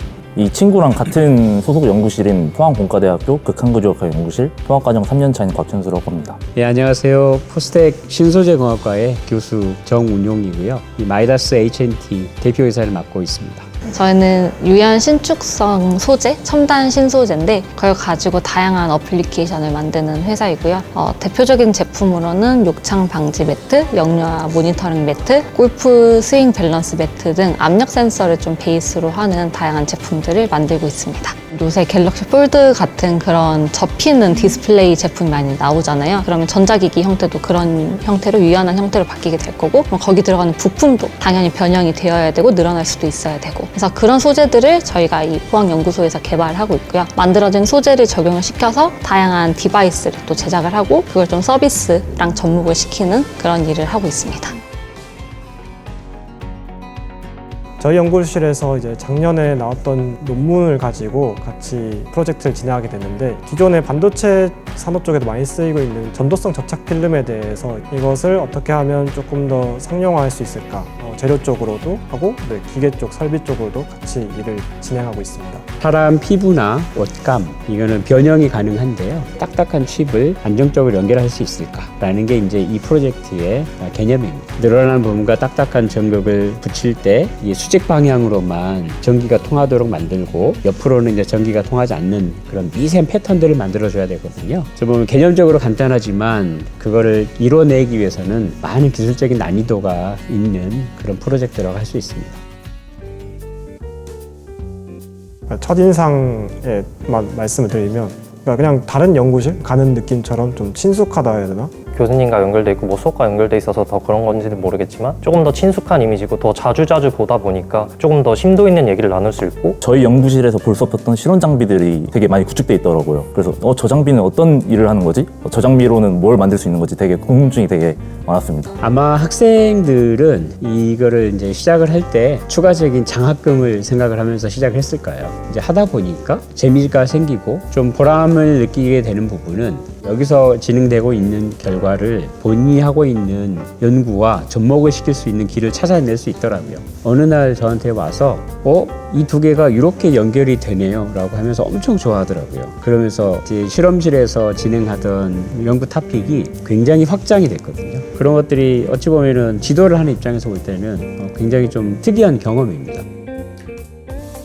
이 친구랑 같은 소속 연구실인 포항공과대학교 극한구조학과 연구실 통합과정 3년차인 곽준수라고 합니다. 네, 안녕하세요. 포스텍 신소재공학과의 교수 정운용이고요. 이 마이다스 H&T 대표이사를 맡고 있습니다. 저희는 유연 신축성 소재, 첨단 신소재인데 그걸 가지고 다양한 어플리케이션을 만드는 회사이고요. 어, 대표적인 제품으로는 욕창 방지 매트, 영유아 모니터링 매트, 골프 스윙 밸런스 매트 등 압력 센서를 좀 베이스로 하는 다양한 제품들을 만들고 있습니다. 요새 갤럭시 폴드 같은 그런 접히는 디스플레이 제품이 많이 나오잖아요. 그러면 전자기기 형태도 그런 형태로 유연한 형태로 바뀌게 될 거고 거기 들어가는 부품도 당연히 변형이 되어야 되고 늘어날 수도 있어야 되고 그래서 그런 소재들을 저희가 이 포항연구소에서 개발하고 있고요. 만들어진 소재를 적용을 시켜서 다양한 디바이스를 또 제작을 하고 그걸 좀 서비스랑 접목을 시키는 그런 일을 하고 있습니다. 저희 연구실에서 이제 작년에 나왔던 논문을 가지고 같이 프로젝트를 진행하게 됐는데 기존의 반도체 산업 쪽에도 많이 쓰이고 있는 전도성 접착 필름에 대해서 이것을 어떻게 하면 조금 더 상용화할 수 있을까 어, 재료 쪽으로도 하고 네, 기계 쪽 설비 쪽으로도 같이 일을 진행하고 있습니다. 사람 피부나 옷감 이거는 변형이 가능한데요. 딱딱한 칩을 안정적으로 연결할 수 있을까라는 게 이제 이 프로젝트의 개념입니다. 늘어난 부분과 딱딱한 전극을 붙일 때 이 수직 방향으로만 전기가 통하도록 만들고 옆으로는 이제 전기가 통하지 않는 그런 미세한 패턴들을 만들어줘야 되거든요. 저 보면 개념적으로 간단하지만 그거를 이뤄내기 위해서는 많은 기술적인 난이도가 있는 그런 프로젝트라고 할 수 있습니다. 첫인상에 만 말씀을 드리면 그러니까 그냥 다른 연구실 가는 느낌처럼 좀 친숙하다 해야 되나? 교수님과 연결돼 있고 뭐 수업과 연결돼 있어서 더 그런 건지는 모르겠지만 조금 더 친숙한 이미지고 더 자주 자주 보다 보니까 조금 더 심도 있는 얘기를 나눌 수 있고 저희 연구실에서 볼 수 없었던 실험 장비들이 되게 많이 구축돼 있더라고요. 그래서 어, 저 장비는 어떤 일을 하는 거지? 어, 저 장비로는 뭘 만들 수 있는 거지? 되게 궁금증이 되게 많았습니다. 아마 학생들은 이거를 이제 시작을 할 때 추가적인 장학금을 생각을 하면서 시작을 했을 거예요. 이제 하다 보니까 재미가 생기고 좀 보람을 느끼게 되는 부분은 여기서 진행되고 있는 결과를 본인이 하고 있는 연구와 접목을 시킬 수 있는 길을 찾아낼 수 있더라고요. 어느 날 저한테 와서 어? 이 두 개가 이렇게 연결이 되네요 라고 하면서 엄청 좋아하더라고요. 그러면서 이제 실험실에서 진행하던 연구 타픽이 굉장히 확장이 됐거든요. 그런 것들이 어찌 보면은 지도를 하는 입장에서 볼 때는 어, 굉장히 좀 특이한 경험입니다.